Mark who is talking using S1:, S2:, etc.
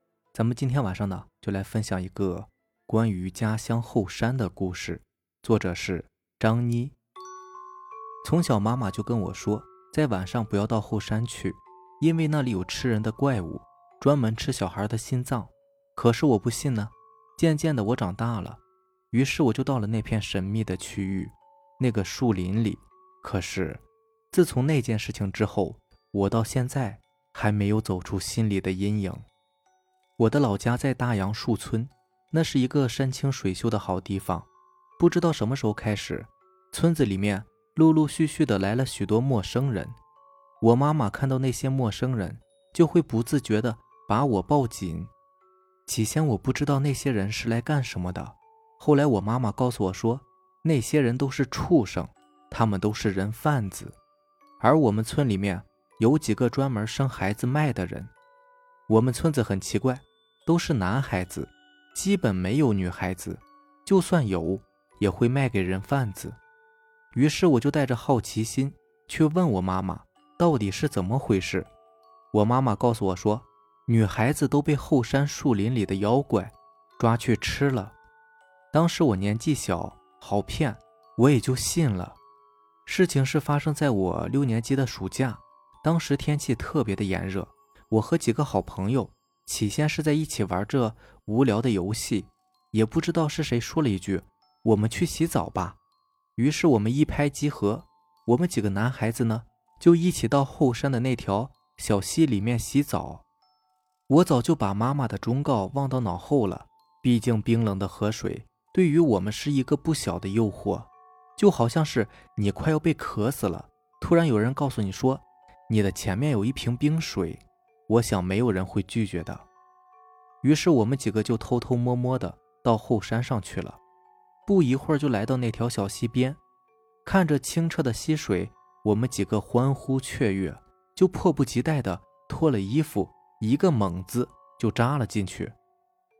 S1: 咱们今天晚上呢，就来分享一个关于家乡后山的故事，作者是张妮。从小妈妈就跟我说，在晚上不要到后山去，因为那里有吃人的怪物，专门吃小孩的心脏。可是我不信呢。渐渐的，我长大了，于是我就到了那片神秘的区域，那个树林里。可是。自从那件事情之后，我到现在还没有走出心里的阴影。我的老家在大杨树村，那是一个山清水秀的好地方。不知道什么时候开始，村子里面陆陆续续的来了许多陌生人。我妈妈看到那些陌生人，就会不自觉的把我抱紧。起先我不知道那些人是来干什么的，后来我妈妈告诉我说，那些人都是畜生，他们都是人贩子。而我们村里面有几个专门生孩子卖的人。我们村子很奇怪，都是男孩子，基本没有女孩子，就算有，也会卖给人贩子。于是我就带着好奇心去问我妈妈，到底是怎么回事。我妈妈告诉我说，女孩子都被后山树林里的妖怪抓去吃了。当时我年纪小，好骗，我也就信了。事情是发生在我六年级的暑假，当时天气特别的炎热，我和几个好朋友起先是在一起玩着无聊的游戏，也不知道是谁说了一句：“我们去洗澡吧。”于是我们一拍即合，我们几个男孩子呢就一起到后山的那条小溪里面洗澡。我早就把妈妈的忠告忘到脑后了，毕竟冰冷的河水对于我们是一个不小的诱惑。就好像是你快要被渴死了，突然有人告诉你说，你的前面有一瓶冰水，我想没有人会拒绝的。于是我们几个就偷偷摸摸的到后山上去了。不一会儿就来到那条小溪边，看着清澈的溪水，我们几个欢呼雀跃，就迫不及待的脱了衣服，一个猛子就扎了进去。